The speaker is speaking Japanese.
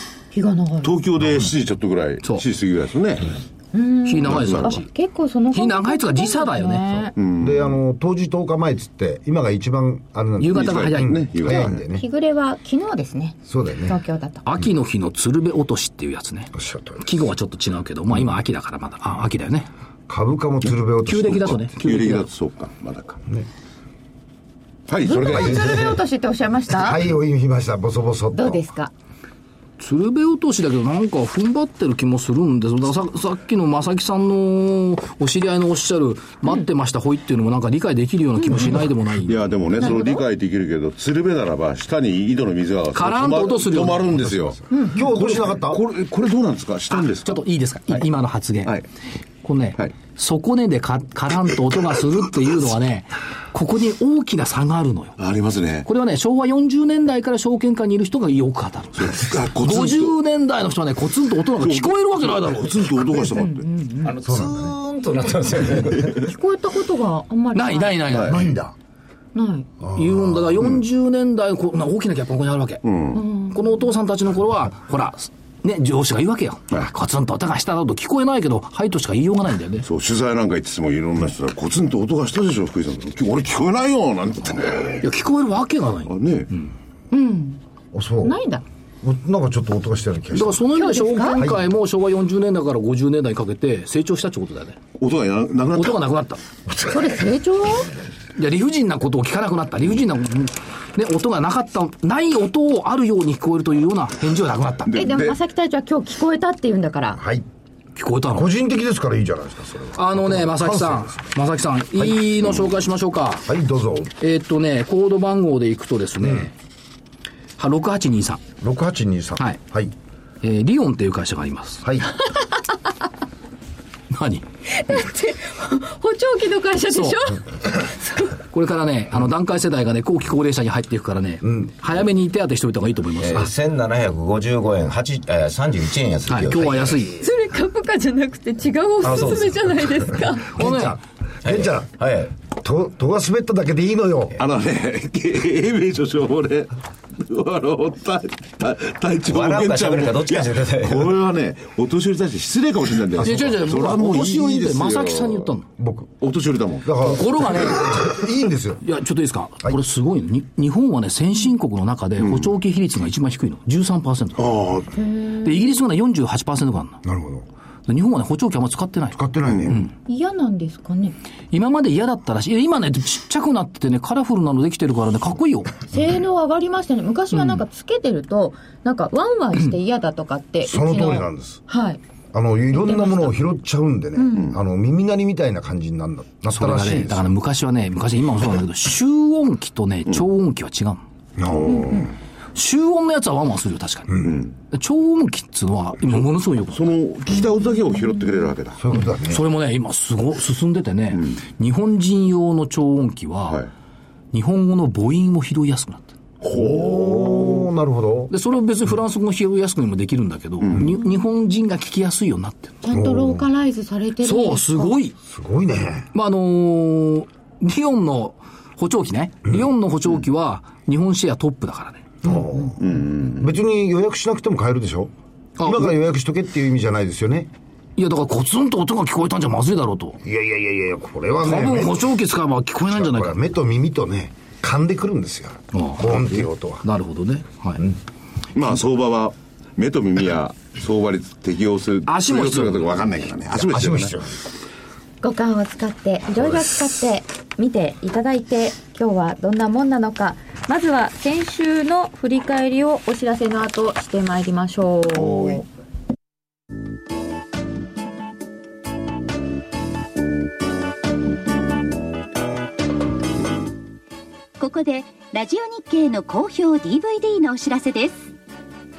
日が長い東京で7時ちょっとぐらい、そう7時過ぎぐらいですよね。日長いですよ、あっち。結構その日長いっつうか時差だよねであの当時10日前っつって今が一番あれなんで夕方が早い。ね、夕早い方ん。だよね日暮れは昨日ですねそうだよね東京だと秋の日の鶴瓶落としっていうやつねお。っしゃる通り季語はちょっと違うけど、まあ今秋だからまだ、あ、秋だよね。株価も鶴瓶落とし旧暦だとね。旧暦だととそうか、まだか。はい、それでこ。れ鶴瓶落としっておっしゃいました、はいお言いましたボソボソっとどうですか鶴瓶落としだけどなんか踏ん張ってる気もするんですだからささっきの正木さんのお知り合いのおっしゃる「待ってましたほい」っていうのもなんか理解できるような気もしないでもない、いや、でもね、その理解できるけど、鶴瓶ならば、下に井戸の水が、カランと落とす止量まるんですよ。今日どうしなかったこれ、これどうなんですかしたんですちょかっといいですか、い今の発言、はいこのね、はい底根でかからんと音がするっていうのはねここに大きな差があるのよありますね。これはね昭和40年代から証券会にいる人がよく当たるあコツンと50年代の人はねコツンと音なんか聞こえるわけないだろコツンと音がしたかって。あの、ツーンとなったんですよね。聞こえたことがあんまりないないいないない、ないんだない言うんだが40年代のこうな大きなギャップがここにあるわけ、このお父さんたちの頃はほらね上司が言うわけよ、はいコツンと音がしただと聞こえないけどはいとしか言いようがないんだよねそう、取材なんか行ってても、いろんな人が、コツンと音がしたでしょ、福井さん。俺聞こえないよ、なんて言ってね。いや聞こえるわけがないあだね、あそうないんだおなんかちょっと音がしたような気がしからますその意味でそうですか今回も昭和40年代から50年代にかけて成長したってことだよね音がなくなっ音たが。なくなったそれ成長いや理不尽なことを聞かなくなった理不尽な、ね、音がなかったない音をあるように聞こえるというような返事はなくなったえでも正木隊長は今日聞こえたって言うんだからはい聞こえたの個人的ですからいいじゃないですかそれはあのね正木さん感性正木さんいいの紹介しましょうか、はいどうぞえーっとね、コード番号でいくとですね、は6823、 6823はいはいえーリオンっていう会社があります。はい何補聴器の会社でしょそうこれからね、あの、段階世代がね、後期高齢者に入っていくからね、早めに手当てしておいた方がいいと思いまえす。ー1755円、8、えー、31円安はい、今日は安い。それ株価じゃなくて違うおすすめじゃないですかこのね、源ちゃんはい。はいと戸が滑っただけでいいのよあのね、英米所長もね、あの、たた体調も笑うか喋るかどっちかいにしやてくださいこれはね、お年寄りに対して失礼かもしれないんだよ。いや、違う違う、それはももう、おうい年寄いりでで、すよ。正木さんに言ったの。僕お年寄りだもん。だかところがね、らいいんですよいや、ちょっといいですか、これすごいの。に日本はね、先進国の中で補聴器比率が一番低いの。13%。あで、イギリスはね、48%があるの。なるほどで日本はね、補聴器あんま使ってない。買ってないね嫌なんですかね今まで嫌だったらしい。いや今ね、ちっちゃくなっててね、カラフルなのできてるからね、かっこいいよ。性能上がりましたね昔はなんかつけてると、なんかワンワンして嫌だとかってその通りなんですはいあのいろんなものを拾っちゃうんでねあの耳鳴りみたいな感じになんだなったそれらがしいね、でだすからね昔はね、昔、今もそうなんだ けど、集音器とね、超音器は違うの。集音のやつはワンワンするよ、確かに。超音器っつうのは、今ものすごいよくあ。その、聞いた音だけを拾ってくれるわけだ。そういうことだねそれもね、今すご、進んでてね、日本人用の超音器は、はい日本語の母音を拾いやすくなってるおーなるほどで、それを別にフランス語を拾いやすくにもできるんだけど、に日本人が聞きやすいようになってる。ちゃんとローカライズされてるそう、すごい。すごいねまあ、あのーリオンの補聴器ね。リオンの補聴器は日本シェアトップだからね。別に予約しなくても買えるでしょあ今から予約しとけっていう意味じゃないですよねいや、だからコツンと音が聞こえたんじゃまずいだろうと。いやいやいやいやこれは多ね分目補聴器使えば聞こえないんじゃないこれかは。目と耳とね噛んでくるんですよああボンっていう音はなるほどね。はい。まあ、相場は、目と耳や相場に適用する。足も必要適用するかどうかわかんないからね。足も必足要もだね必要五感を使っていろいろ使って見ていただいて今日はどんなもんなのかまずは先週の振り返りをお知らせの後してまいりましょうここでラジオ日経の好評 DVD のお知らせです